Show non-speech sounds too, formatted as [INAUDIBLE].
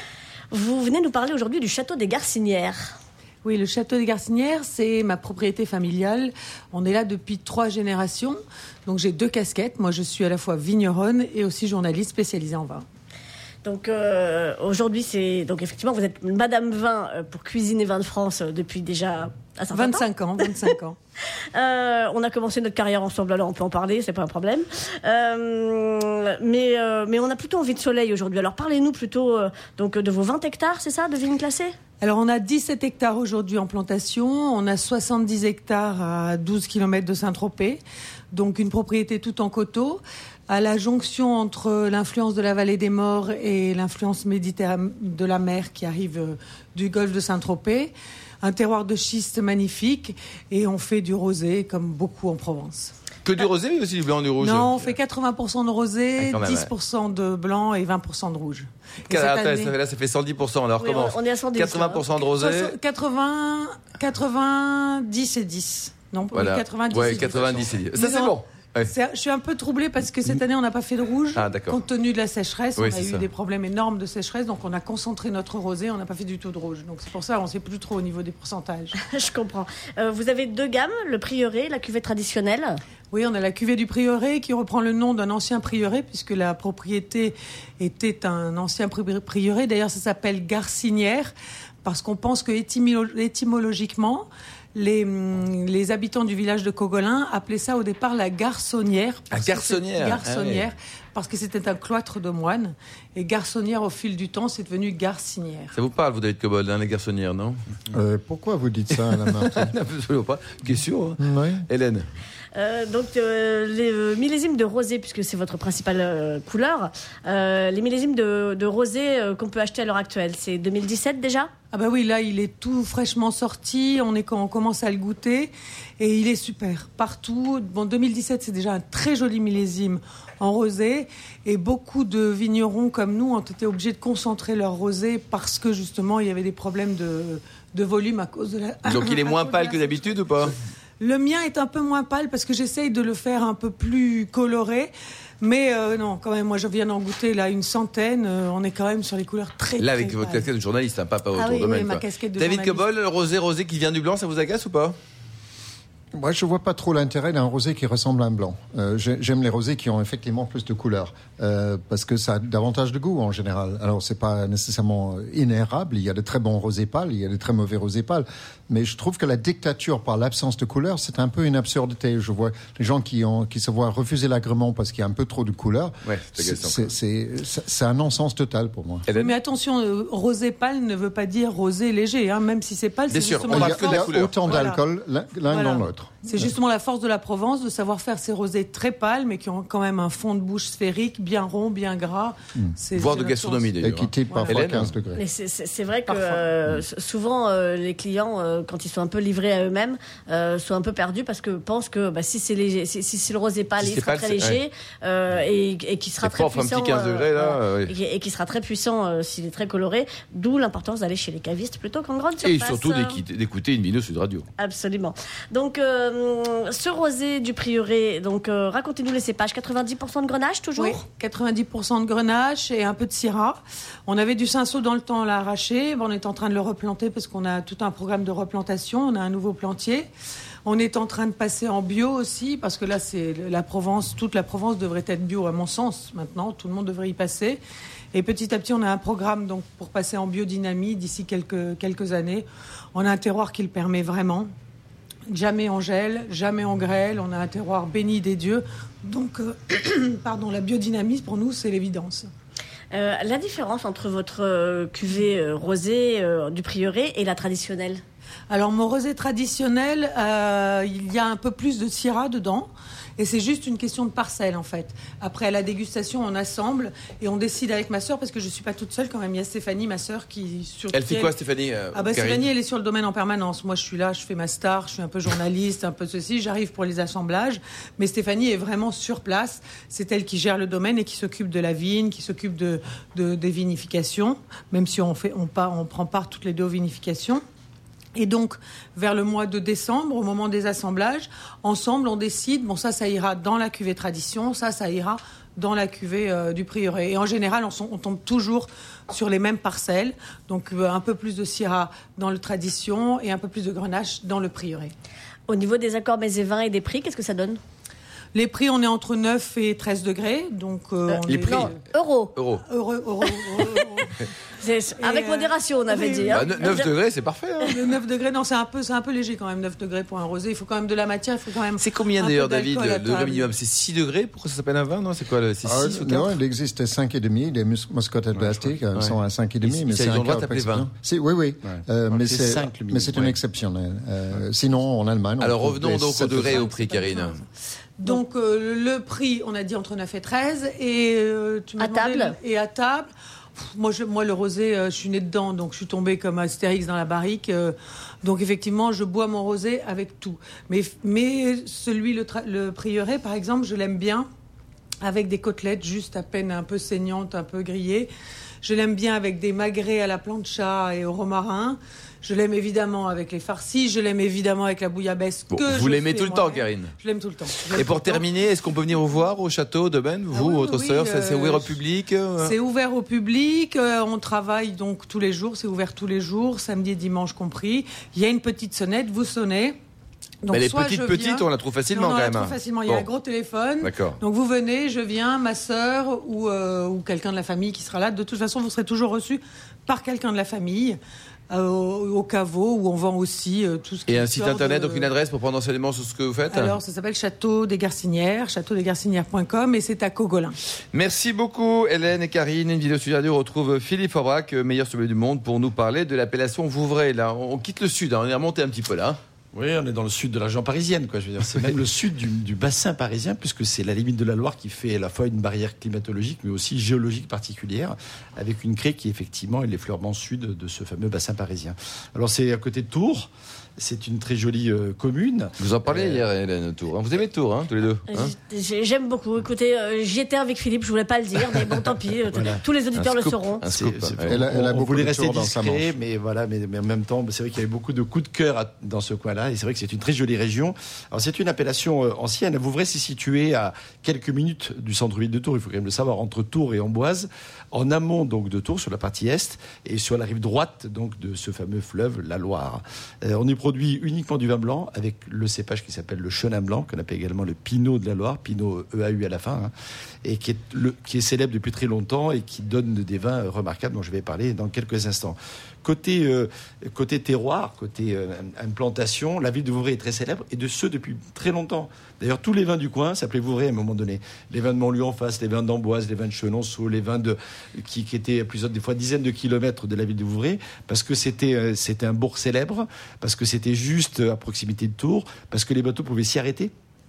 Vous venez nous parler aujourd'hui du château des Garcinières. Oui, le château des Garcinières, c'est ma propriété familiale. On est là depuis trois générations. Donc j'ai deux casquettes. Moi, je suis à la fois vigneronne et aussi journaliste spécialisée en vin. Donc euh, aujourd'hui, c'est donc effectivement vous êtes Madame Vin euh, pour cuisiner vin de France euh, depuis déjà un certain 25 temps. ans, 25 ans. [LAUGHS] Euh, on a commencé notre carrière ensemble, alors on peut en parler, c'est pas un problème. Euh, mais mais on a plutôt envie de soleil aujourd'hui. Alors parlez-nous plutôt donc de vos 20 hectares, c'est ça, de vignes classées? Alors on a 17 hectares aujourd'hui en plantation, on a 70 hectares à 12 km de Saint-Tropez, donc une propriété tout en coteaux, à la jonction entre l'influence de la vallée des morts et l'influence méditerranéenne de la mer qui arrive euh, du golfe de Saint-Tropez. Un terroir de schiste magnifique et on fait du rosé comme beaucoup en Provence. Que du rosé mais aussi du blanc du rouge Non, on fait 80% de rosé, Ah, quand même, 10% de blanc et 20% de rouge. Et Attends, année- ça fait- là, ça fait 110%. Alors, Oui, comment on- est à 110, 80% de rosé. 80, 90 et 10. Non, Voilà. 90 ouais, et 10. 90 et 10. Ça, c'est bon. Ouais. Je suis un peu troublée parce que cette année, on n'a pas fait de rouge. Ah, d'accord. Compte tenu de la sécheresse, Oui, on a eu ça. des problèmes énormes de sécheresse, donc on a concentré notre rosé, on n'a pas fait du tout de rouge. Donc c'est pour ça, on ne sait plus trop au niveau des pourcentages. [LAUGHS] Je comprends. Euh, vous avez deux gammes, le prieuré, la cuvée traditionnelle. Oui, on a la cuvée du prieuré qui reprend le nom d'un ancien prieuré, puisque la propriété était un ancien pri- prieuré. D'ailleurs, ça s'appelle Garcinière, parce qu'on pense que étymo- étymologiquement, les, hum, les habitants du village de Cogolin appelaient ça au départ la garçonnière. Parce que garçonnière. Ah Garçonnière, parce que c'était un cloître de moines. Et garçonnière, au fil du temps, c'est devenu garcinière. Ça vous parle, vous, David Cobol, hein, les garçonnières, non? Euh, pourquoi vous dites ça, Alain Martin [LAUGHS] Absolument pas. Question, hein. Oui. Hélène. Euh, donc euh, les euh, millésimes de rosé, puisque c'est votre principale euh, couleur, euh, les millésimes de, de rosé euh, qu'on peut acheter à l'heure actuelle, c'est 2017 déjà? Ah bah oui, là, il est tout fraîchement sorti. On est quand on commence à le goûter et il est super partout. Bon, 2017, c'est déjà un très joli millésime en rosé et beaucoup de vignerons comme nous ont été obligés de concentrer leur rosé parce que justement, il y avait des problèmes de, de volume à cause de la. Donc, il est [LAUGHS] moins pâle que d'habitude ou pas? Le mien est un peu moins pâle parce que j'essaye de le faire un peu plus coloré. Mais euh, non, quand même, moi je viens d'en goûter là une centaine. euh, on est quand même sur les couleurs très Là, très avec votre casquette de journaliste, hein, pas, pas Ah autour oui, de oui, même. ma casquette de David journaliste. Cobol, le rosé rosé qui vient du blanc, ça vous agace ou pas? Moi, je vois pas trop l'intérêt d'un rosé qui ressemble à un blanc. Euh, j'ai- J'aime les rosés qui ont effectivement plus de couleurs, euh, parce que ça a davantage de goût en général. Alors, c'est pas nécessairement inérable. Il y a de très bons rosés pâles, il y a de très mauvais rosés pâles. Mais je trouve que la dictature par l'absence de couleurs, c'est un peu une absurdité. Je vois les gens qui, ont, qui se voient refuser l'agrément parce qu'il y a un peu trop de couleurs. Ouais, c'est un non-sens total pour moi. Mais attention, euh, rosé pâle ne veut pas dire rosé léger, hein, même si c'est pâle. Bien c'est sûr, justement on la que de il y la a couleur. autant d'alcool l'un Voilà. dans l'autre. C'est justement la force de la Provence de savoir faire ces rosés très pâles, mais qui ont quand même un fond de bouche sphérique, bien rond, bien gras. C'est- Voire de gastronomie. Et d'ailleurs. qui type Voilà. parfois Hélène 15 degrés. Mais c'est- vrai que euh, s- souvent euh, les clients, euh, quand ils sont un peu livrés à eux-mêmes, euh, sont un peu perdus parce que pensent que bah, si c'est léger, si, le rosé pâle, Si il sera pâle, très léger euh, et, et qui sera très un puissant. petit 15 degrés, là, voilà. ouais. et, qui- et qui sera très puissant euh, s'il est très coloré. D'où l'importance d'aller chez les cavistes plutôt qu'en grande surface. Et surtout euh. d'écouter une vidéo Sud Radio. Absolument. Donc, euh, ce rosé du prieuré, donc euh, racontez-nous les cépages. 90% de grenache toujours Oui, 90% de grenache et un peu de syrah. On avait du cinceau dans le temps, on l'a arraché. Bon, on est en train de le replanter parce qu'on a tout un programme de replantation. On a un nouveau plantier. On est en train de passer en bio aussi parce que là, c'est la Provence. Toute la Provence devrait être bio à mon sens maintenant. Tout le monde devrait y passer. Et petit à petit, on a un programme donc pour passer en biodynamie d'ici quelques années. On a un terroir qui le permet vraiment. Jamais on gèle, jamais on grêle. On a un terroir béni des dieux. Donc, euh, [CLEARS THROAT] pardon, la biodynamie pour nous, c'est l'évidence. Euh, la différence entre votre euh, cuvée rosée du prieuré et la traditionnelle? Alors, mon rosé traditionnel, euh, il y a un peu plus de syrah dedans. Et c'est juste une question de parcelle, en fait. Après, à la dégustation, on assemble et on décide avec ma sœur, parce que je ne suis pas toute seule quand même. Il y a Stéphanie, ma sœur, qui... Sur Elle fait quoi, Stéphanie euh, Ah bah Karine Stéphanie, elle est sur le domaine en permanence. Moi, je suis là, je fais ma star, je suis un peu journaliste, un peu ceci. J'arrive pour les assemblages, mais Stéphanie est vraiment sur place. C'est elle qui gère le domaine et qui s'occupe de la vigne, qui s'occupe de, de- des vinifications, même si on fait, on pas, on prend part toutes les deux aux vinifications. Et donc, vers le mois de décembre, au moment des assemblages, ensemble, on décide, bon, ça, ça ira dans la cuvée tradition, ça, ça ira dans la cuvée euh, du prieuré. Et en général, on, tombe toujours sur les mêmes parcelles. Donc, euh, un peu plus de syrah dans le tradition et un peu plus de grenache dans le prieuré. Au niveau des accords mets et vins et des prix, qu'est-ce que ça donne? Les prix, on est entre 9 et 13 degrés. Donc, euh, on les est- prix Non, euros. Euros. Heureux, heureux. [LAUGHS] C'est- Avec euh, modération, on avait oui, dit. hein. Bah, 9 degrés, c'est parfait. hein. Le 9 degrés, non, c'est un peu, c'est un peu léger quand même, 9 degrés pour un rosé. Il faut quand même de la matière, il faut quand même. C'est combien d'ailleurs, David, le degré minimum? C'est 6 degrés? Pourquoi ça s'appelle un vin? Non, c'est quoi le- C'est Ah, 6 ou non, 4 il existe 5,5, les mus- moscatel plastiques euh, Ouais. sont à 5,5, Ici, mais c'est un droit cas d'appeler exceptionnel. vin. C'est- Oui, oui, Ouais. euh, mais c'est une exceptionnelle. Euh, sinon, en Allemagne, Alors revenons donc au degré et degrés. au prix, Karine. Donc euh, le prix, on a dit entre 9 et 13. Et euh, tu À table le- Et à table. Pff, Moi, je, moi, le rosé, euh, je suis née dedans, donc je suis tombée comme Astérix dans la barrique. euh, donc, effectivement, je bois mon rosé avec tout. Mais, mais celui, le, le prieuré, par exemple, je l'aime bien avec des côtelettes juste à peine un peu saignantes, un peu grillées. Je l'aime bien avec des magrets à la plancha et au romarin. Je l'aime évidemment avec les farcis. Je l'aime évidemment avec la bouillabaisse Bon, que vous l'aimez tout le temps. Karine Je l'aime tout le temps. Et pour terminer, est-ce qu'on peut venir vous voir au château de Ben Vous, Ah oui, votre oui, sœur, c'est euh, ouvert au public euh C'est ouvert au public. euh, on travaille donc tous les jours. C'est ouvert tous les jours, samedi et dimanche compris. Il y a une petite sonnette. Vous sonnez. Donc, Mais les petites petites, on la trouve facilement quand on la même. trouve hein. facilement. Il y a un gros téléphone. D'accord. Donc vous venez, je viens, ma sœur ou, euh, ou quelqu'un de la famille qui sera là. De toute façon, vous serez toujours reçu par quelqu'un de la famille euh, au, au caveau où on vend aussi euh, tout ce qui Et un site internet, de- donc une adresse pour prendre enseignement sur ce que vous faites Alors, ça s'appelle Château des Garcinières, châteaudesgarcinières.com et c'est à Cogolin. Merci beaucoup Hélène et Karine. Une vidéo studio radio retrouve Philippe Aubrac, euh, meilleur sommelier du monde, pour nous parler de l'appellation Vouvray. Là, on on quitte le sud, hein, on est remonté un petit peu là. Oui, on est dans le sud de la région parisienne, quoi. Je veux dire, c'est même [LAUGHS] le sud du, du bassin parisien, puisque c'est la limite de la Loire qui fait à la fois une barrière climatologique, mais aussi géologique particulière, avec une craie qui effectivement est l'effleurement sud de ce fameux bassin parisien. Alors c'est à côté de Tours. C'est une très jolie euh, commune. Vous en parlez Euh, hier, Hélène, Tours. hein. Vous aimez Tours, hein, tous les deux hein J'ai- J'aime beaucoup. Écoutez, euh, j'y étais avec Philippe, je voulais pas le dire, mais bon, tant pis. euh, Voilà. Tous les auditeurs Un le scoop. sauront. Un C'est- scoop. c'est- ouais. Elle a- elle a on, on beaucoup voulait de rester tours dans sa discret, manche. mais voilà, mais, mais en même temps, c'est vrai qu'il y avait beaucoup de coups de cœur à- dans ce coin-là, et c'est vrai que c'est une très jolie région. Alors c'est une appellation euh, ancienne. Vouvray, c'est situé à quelques minutes du centre-ville de Tours. Il faut quand même le savoir, entre Tours et Amboise, en amont donc de Tours, sur la partie est, et sur la rive droite donc de ce fameux fleuve, la Loire. Euh, on y produit uniquement du vin blanc avec le cépage qui s'appelle le chenin blanc, qu'on appelle également le pinot de la Loire, pinot EAU à la fin, hein, et qui est, célèbre depuis très longtemps et qui donne des vins remarquables dont je vais parler dans quelques instants. Côté, euh, côté terroir, côté euh, implantation, la ville de Vouvray est très célèbre et de ce depuis très longtemps. D'ailleurs, tous les vins du coin s'appelaient Vouvray à un moment donné. Les vins de Montluy en face, les vins d'Amboise, les vins de Chenonceau, les vins de, qui, qui étaient à plusieurs, des fois dizaines de kilomètres de la ville de Vouvray, parce que c'était, euh, c'était un bourg célèbre, parce que c'était juste à proximité de Tours, parce que les bateaux pouvaient s'y arrêter